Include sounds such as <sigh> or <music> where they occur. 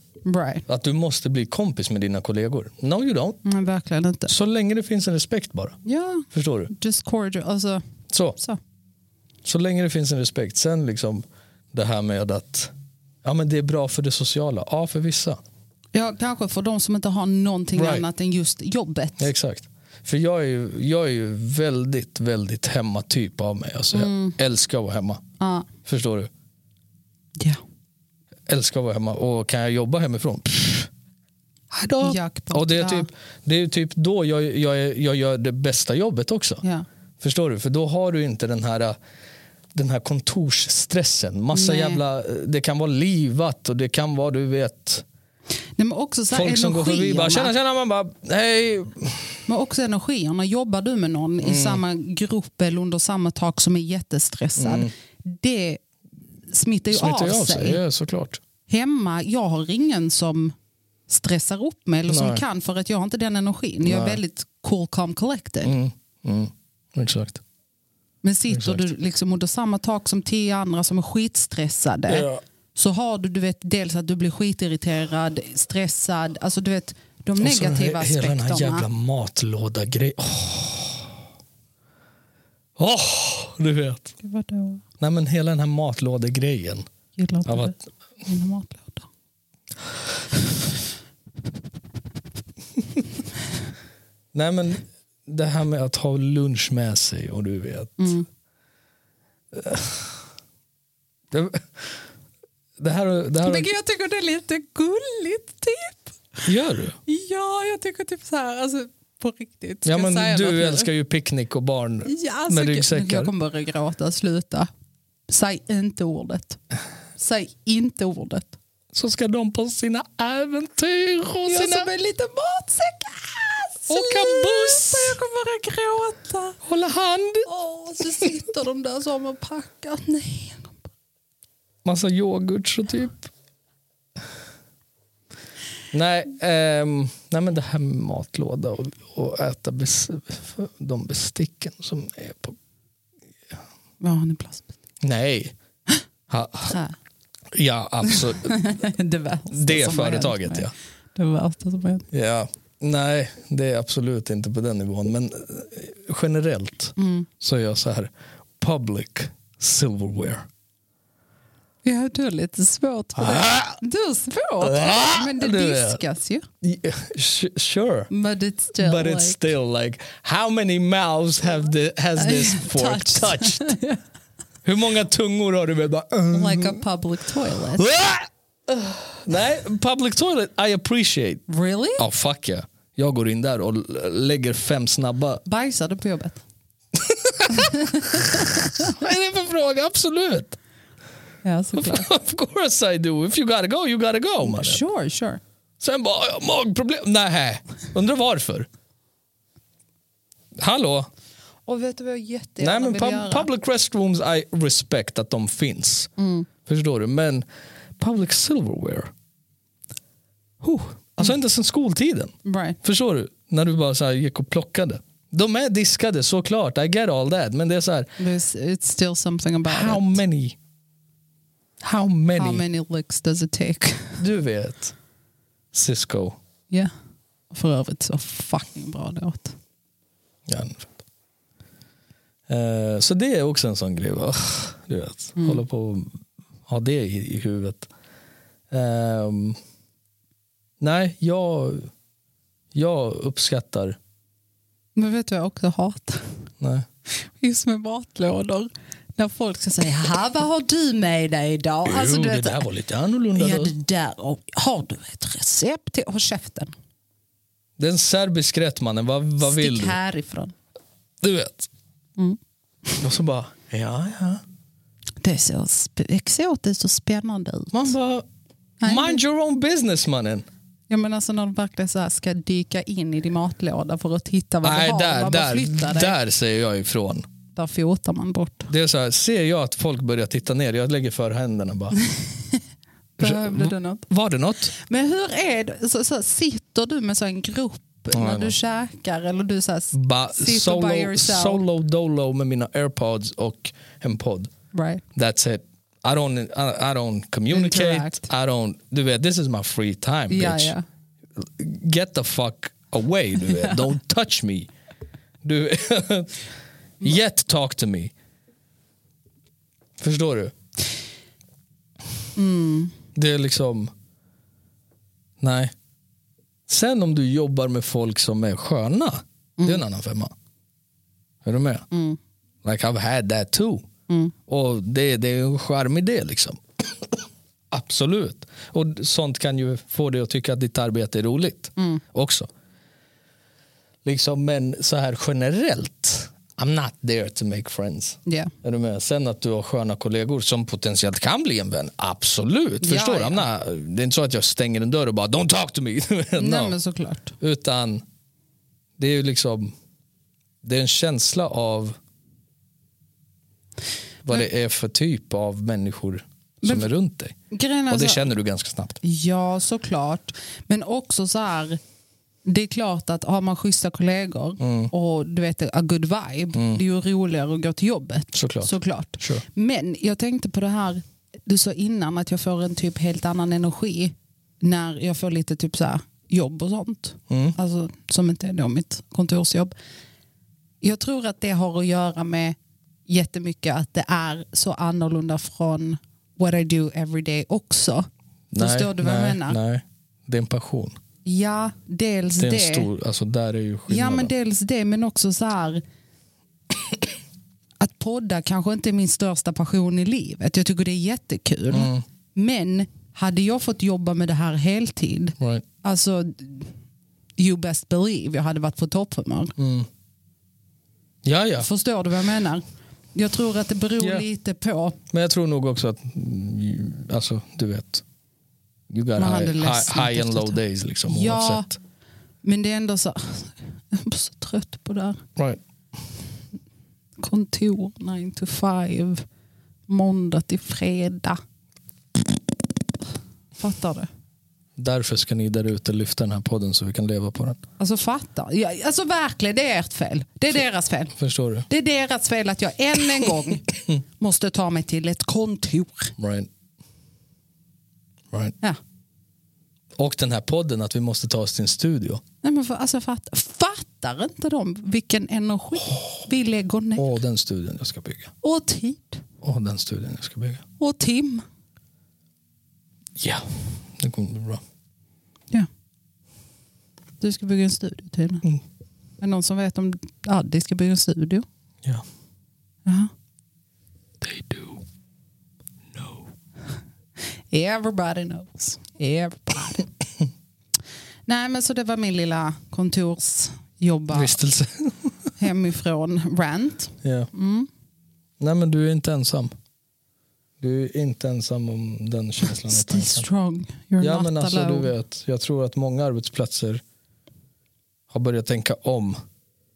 Right. Att du måste bli kompis med dina kollegor. No you don't. Nej, verkligen inte. Så länge det finns en respekt bara. Ja, Förstår du? just cordial. Alltså, Så. så. Så länge det finns en respekt. Sen liksom det här med att ja, men det är bra för det sociala. Ja, för vissa. Ja, kanske för de som inte har någonting Right. annat än just jobbet. Ja, exakt. För jag är, ju, jag är ju väldigt, väldigt hemmatyp av mig. Alltså, Jag älskar att vara hemma. Ja. Förstår du? Ja. Älskar att vara hemma. Och kan jag jobba hemifrån? Pff. Hejdå. Jackpot. Och det är Ja. typ, det är typ då jag, jag, är- jag gör det bästa jobbet också. Ja. Förstår du? För då har du inte den här, den här kontorsstressen. Massa Nej. jävla, det kan vara livat och det kan vara du vet Nej, men också så här folk som går förbi bara energierna. tjena tjena man bara hej. Men också energierna. Jobbar du med någon Mm. i samma grupp eller under samma tak som är jättestressad, det smittar ju Mm. Smittar av jag sig. av sig? Ja, såklart. Hemma, jag har ingen som stressar upp mig eller som Nej. kan för att jag har inte den energin. Jag är Nej. väldigt cool, calm, collected. Mm. Mm. Exakt. Men sitter Exakt. du liksom under samma tak som tio andra som är skitstressade Ja. så har du, du vet, dels att du blir skitirriterad, stressad, alltså du vet de Och så negativa he- Hela den här jävla aspekterna. matlåda-grejen. Åh, Åh, du vet. Vadå? Nej men hela den här matlådegrejen. Gillar inte Av du att, mina matlådor? nej men det här med att ha lunch med sig och du vet. Mm. Det, det här, det här Men gud, jag tycker det är lite gulligt typ. gör du. Ja, jag tycker typ så här, alltså på riktigt. Ska Ja, jag men säga något du nu? älskar ju picknick och barn. ja, alltså, med gud, ryggsäckar. Jag kommer börja gråta, sluta. Säg inte ordet. Säg inte ordet. Så ska de på sina äventyr och Jag sina som en liten matsäck. Ah, Åka buss. sluta, Jag kommer börja gråta. hålla hand. Åh, så sitter de där så har man packat. Nej. jag kommer- Massa yoghurt och typ. Nej, ehm, nej, men det här med matlåda och, och äta bes, de besticken som är på Vad har ni plastbit? Nej. Ha, Trä. ja, absolut. <laughs> Det värsta Alltså, Det som har hänt företaget, mig. ja. Det värsta som har hänt. ja. Nej, det är absolut inte på den nivån. Men eh, generellt Mm. så är jag så här, public silverware. Ja, du är lite svårt för det. Ah! Du är svårt. Ah! Men det Du vet. diskas ju. Yeah, sh- eh, sure. But it's still But it's like... still like, how many mouths have the, <laughs> has this fork Touched. touched? <laughs> Hur många tungor har du med? Bara, Oh uh. Like a public toilet. Ah! Uh. Nej, public toilet, I appreciate. Really? Ja, fuck yeah. Jag går in där och l- lägger <laughs> fem snabba. Bajsar du på jobbet? Vad är det för fråga? Absolut. Ja, såklart. <laughs> of course I do. If you gotta go, you gotta go. mannen. Sure, sure. Sen bara, jag har magproblem. Nej, undrar varför. Hallå? Och vet du vad jag jättegärna Nej, men vill pub- göra? public restrooms, I respect att de finns. Mm. Förstår du? Men public silverware. Huh. Alltså Mm. inte sen skoltiden. Right. Förstår du? När du bara så här gick och plockade. De är diskade såklart, I get all that. Men det är så här, There's, it's still something about how it. many? How many? How many licks does it take? Du vet, Cisco. Ja. För övrigt så fucking bra låt. Ja, nu fattar jag. Eh, Så det är också en sån grej. va? Du vet, Mm. hålla på och ha det i, i huvudet. Ehm, nej, jag, jag uppskattar... Men vet du vad jag också hatar? Nej. Just med matlådor. När folk ska säga, "Jaha, vad har du med dig idag? Alltså, jo, du det vet, där var lite annorlunda. ja, då. det där. Och, har du ett recept? till- Håll käften. Det är en serbisk rätt, mannen. Vad, vad Stick Mm. vill du? härifrån. Du vet. Och så bara, ja, ja. Det ser sp- exotiskt och spännande ut. Man bara, mind your own business, mannen. Jag menar alltså när de verkligen så här ska dyka in i din matlåda för att hitta vad Nej, du har. där, man bara flyttar där, dig. där säger jag ifrån. där fotar man bort. Det är så här, ser jag att folk börjar titta ner, jag lägger för händerna bara. Behövde Mm. du något? Var det något? Men hur är det, så, så, här, sitter du med så en grupp Ja, när jag du vet. käkar eller du så här, Ba, sitter by solo, yourself? solo dolo med mina airpods och en podd. Right. That's it. I don't, I, I don't communicate. Interact. I don't, du vet, this is my free time bitch. Ja, ja. Get the fuck away, du vet. Don't touch me. Du vet. Yet talk to me. Förstår du? Det är liksom... Nej. Sen om du jobbar med folk som är sköna, det är en annan femma. Är du med? Like I've had that too. Och det, det är en charm i det liksom. Absolut. Och sånt kan ju få dig att tycka att ditt arbete är roligt Mm. också. Liksom, men så här generellt, I'm not there to make friends. Ja. Är du med? Sen att du har sköna kollegor som potentiellt kan bli en vän, absolut. Ja, Förstår du? ja. I'm not- Det är inte så att jag stänger en dörr och bara don't talk to me. <laughs> no. Nej men såklart. Utan det är ju liksom, det är en känsla av vad det är för typ av människor som är runt dig. Grejen är Och det så- känner du ganska snabbt. Ja, såklart. Men också så här, det är klart att har man schyssta kollegor Mm. och du vet, a good vibe, det är ju roligare att gå till jobbet. Såklart. Sure. Men jag tänkte på det här, du sa innan att jag får en typ helt annan energi när jag får lite typ så här jobb och sånt. Mm. Alltså, som inte är då mitt kontorsjobb. Jag tror att det har att göra med jättemycket att det är så annorlunda från what I do every day också. Förstår du vad jag nej, menar? Nej, det är en passion. Ja, dels Det det. är en stor, alltså där är ju ja, skillnaden. men dels det, men också så här <clears throat> att podda kanske inte är min största passion i livet. Jag tycker det är jättekul. Mm. Men hade jag fått jobba med det här heltid, Right. alltså you best believe, jag hade varit på topphumör. Mm. Ja, ja. Förstår du vad jag menar? Jag tror att det beror Ja. lite på Men jag tror nog också att, mm, alltså du vet, you got Man high, hade ledsnat high, high and efter low ett- days liksom Ja. oavsett. Men det är ändå så, <laughs> jag är så trött på det här. Right. Kontor 9 to 5, måndag till fredag. Fattar du? Därför ska ni där ute lyfta den här podden så vi kan leva på den. Alltså fatta. Ja, alltså verkligen, det är ert fel. Det är deras fel. Förstår du? Det är deras fel att jag än en <laughs> gång måste ta mig till ett kontor. Right. Right. Ja. Och den här podden, att vi måste ta oss till en studio. Nej, men för, alltså, fatt, fattar inte de vilken energi vi lägger ner? Åh, den studion jag ska bygga. Och tid. Åh, den studion jag ska bygga. Och tim. Ja, det kommer bli bra. Ja. Du ska bygga en studio tydligen. Mm. Är det någon som vet om Addi ska bygga en studio? Ja. Jaha. They do. No. Everybody knows. <laughs> Everybody. Nej men så det var min lilla kontorsjobba Vistelse. hemifrån rant. ja. Mm. Nej, men du är inte ensam. Du är inte ensam om den känslan. och Stay tanken. strong, you're Ja, not men alltså, du alone. vet, jag tror att många arbetsplatser har börjat tänka om.